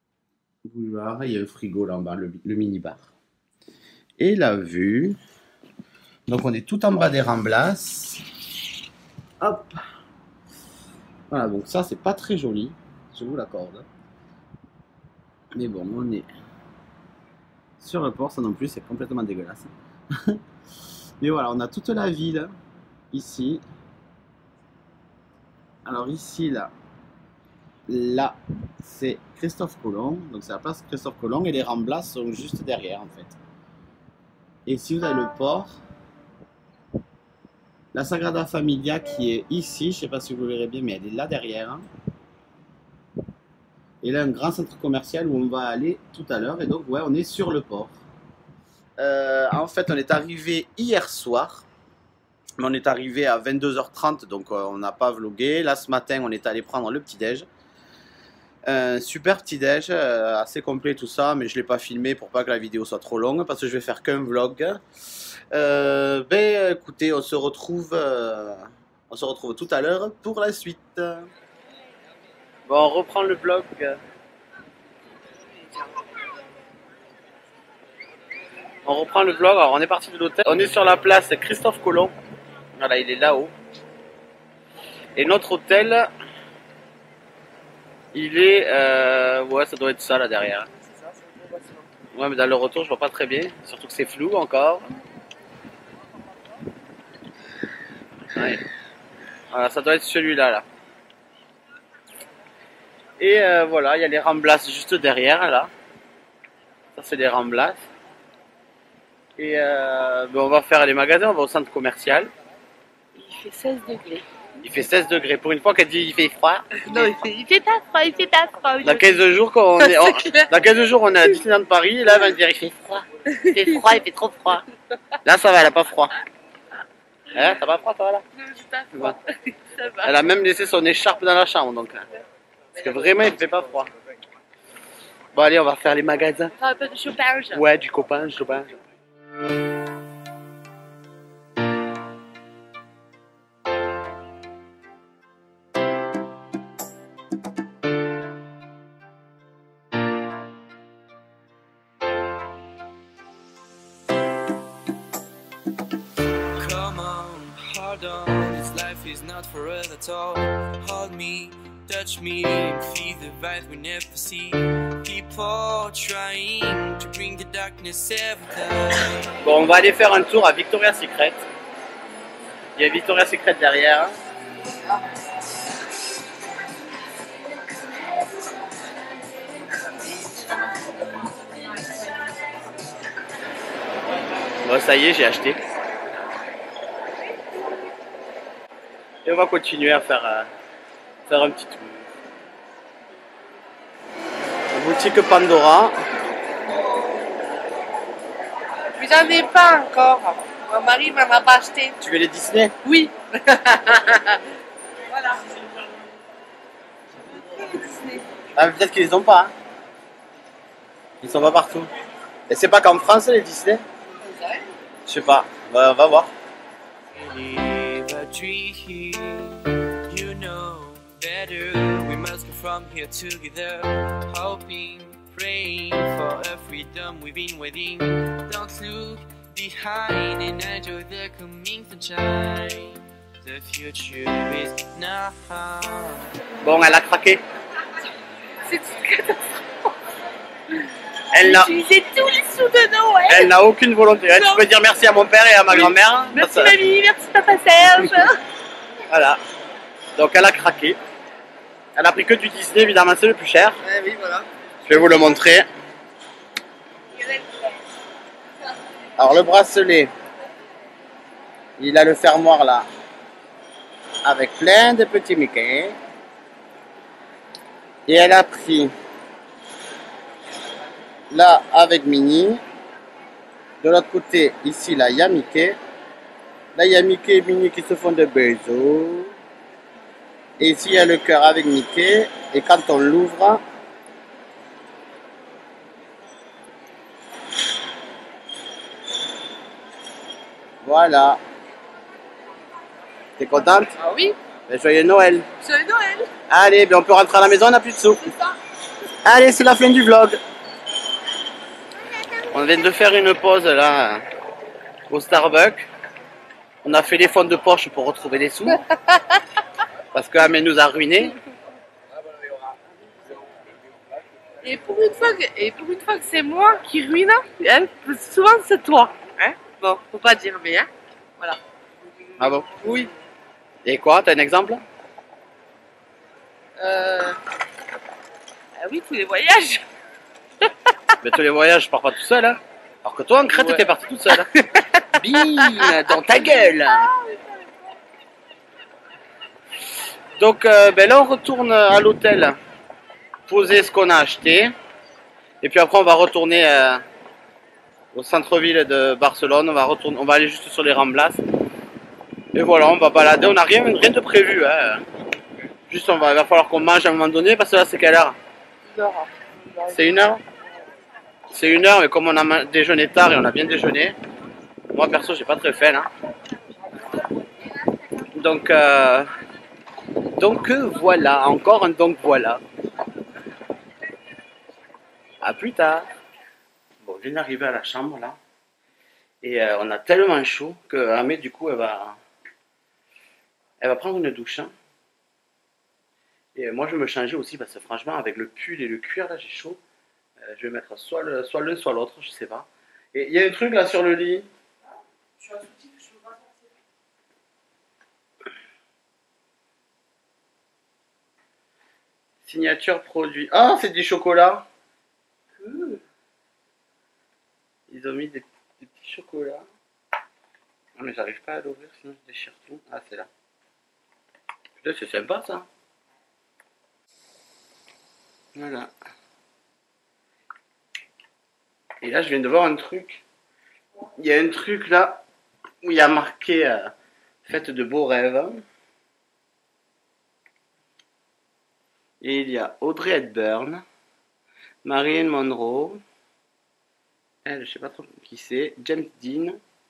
Il y a un frigo là en bas, le, le mini-bar. Et la vue. Donc on est tout en bas des remblasses. Hop. Voilà, donc ça c'est pas très joli, je vous l'accorde. Mais bon, on est sur le port, ça non plus c'est complètement dégueulasse. Mais voilà, on a toute la ville ici. Alors ici, là, là, c'est Christophe Colomb. Donc c'est la place Christophe Colomb et les remblasses sont juste derrière en fait. Et ici vous avez le port. La Sagrada Familia qui est ici, je sais pas si vous verrez bien, mais elle est là derrière. Et là, un grand centre commercial où on va aller tout à l'heure. Et donc, ouais, on est sur le port. Euh, en fait, on est arrivé hier soir. Mais on est arrivé à 22h30, donc euh, on n'a pas vlogué. Là, ce matin, on est allé prendre le petit-déj. Un super petit-déj, euh, assez complet tout ça, mais je ne l'ai pas filmé pour pas que la vidéo soit trop longue, parce que je vais faire qu'un vlog. Euh, ben écoutez, on se retrouve, euh, on se retrouve tout à l'heure pour la suite. Bon, on reprend le vlog. On reprend le vlog. Alors, on est parti de l'hôtel. On est sur la place Christophe Colomb. Voilà, il est là-haut. Et notre hôtel, Il est. euh, ouais, ça doit être ça là derrière. Ouais, mais dans le retour, je vois pas très bien. Surtout que c'est flou encore. Ouais. Voilà, ça doit être celui-là là. Et euh, voilà, il y a les remblasses juste derrière là. Ça, c'est les remblasses. Et euh, ben, on va faire les magasins, on va au centre commercial. Il fait 16 degrés. Il fait 16 degrés. Pour une fois qu'elle dit il fait froid. Non, il fait, il fait pas froid, il fait pas froid. Dans 15 jours, quand on est, on- dans 15 jours, on est à Disneyland Paris. Et là, elle va me dire il fait froid. Il fait froid, il fait trop froid. Là, ça va, elle a pas froid. Hein, t'as pas froid, toi, là? Non, j'ai pas froid. Ça va. Elle a même laissé son écharpe dans la chambre, donc. là. Parce que vraiment, il fait pas froid. Bon, allez, on va faire les magasins. Un peu de chauffage. Ouais, du copain, du Bon, on va aller faire un tour à Victoria's Secret. Il y a Victoria's Secret derrière. Bon, ça y est, j'ai acheté. Et on va continuer à faire, euh, faire un petit tour. La boutique Pandora. Mais j'en ai pas encore. Mon mari m'en a pas acheté. Tu veux les Disney? Oui. voilà. Disney. Ah, peut-être qu'ils les ont pas. hein. Ils sont pas partout. Et c'est pas qu'en France les Disney? Je sais pas. Bah, on va voir. Live a dream, you know better. We must go from here together. Hoping, praying for a freedom we've been waiting. Don't look behind and enjoy the coming sunshine. The future is now. Bon, elle a craqué. C'est une catastrophe. Elle n'a, J'ai utilisé tous les sous de Noël. elle n'a aucune volonté. Non. Tu peux dire merci à mon père et à ma Oui. grand-mère. Merci Parce mamie, merci papa Serge. Voilà. Donc elle a craqué. Elle a pris que du Disney, évidemment, c'est le plus cher. Ouais, oui, voilà. Je vais vous le montrer. Alors le bracelet, il a le fermoir là, avec plein de petits Mickey. Et elle a pris là avec Minnie. De l'autre côté, ici là, il y a Mickey. Là, il y a Mickey et Minnie qui se font des bisous. Et ici, il y a le cœur avec Mickey. Et quand on l'ouvre, Voilà. T'es contente? Ah oui, Ben, Joyeux Noël. c'est Noël. Allez, ben on peut rentrer à la maison, on n'a plus de sous. Allez, c'est la fin du vlog. On vient de faire une pause là au Starbucks. On a fait les fonds de poche pour retrouver des sous. Parce que Amé nous a ruinés. Et pour une fois que, et pour une fois que c'est moi qui ruine, hein, souvent c'est toi. Hein? Bon, faut pas dire, mais hein. Voilà. Ah bon? Oui. Et quoi T'as un exemple? Euh... Ah oui, tous les voyages. Mais tous les voyages, je pars pas tout seul. Hein. Alors que toi, en Crète, Ouais. t'es parti toute seule. hein. Bim Dans ta gueule Donc euh, ben là, on retourne à l'hôtel, poser ce qu'on a acheté. Et puis après, on va retourner euh, au centre-ville de Barcelone. On va, retourner, on va aller juste sur les Ramblas. Et voilà, on va balader. On n'a rien, rien de prévu. Hein. Juste, on va, il va falloir qu'on mange à un moment donné. Parce que là, c'est quelle heure? C'est une heure? C'est une heure, mais comme on a déjeuné tard et on a bien déjeuné, moi perso, j'ai pas très faim. Hein. Donc, euh, donc euh, voilà, encore un donc voilà. À plus tard. Bon, je viens d'arriver à la chambre là. Et euh, on a tellement chaud que Amé, du coup, elle va, elle va prendre une douche. hein. Et moi, je vais me changer aussi parce que franchement, avec le pull et le cuir, là, j'ai chaud. Euh, je vais mettre soit le, soit l'un, soit l'autre, je sais pas. Et il y a un truc là sur le lit. Signature produit. Ah, c'est du chocolat. Ils ont mis des, des petits chocolats. Non, mais j'arrive pas à l'ouvrir, sinon je déchire tout. Ah, c'est là. Putain, c'est sympa ça. Voilà. Et là, je viens de voir un truc. Il y a un truc là où il y a marqué euh, Faites de beaux rêves. Et il y a Audrey Hepburn, Marilyn Monroe, elle, je sais pas trop qui c'est, James Dean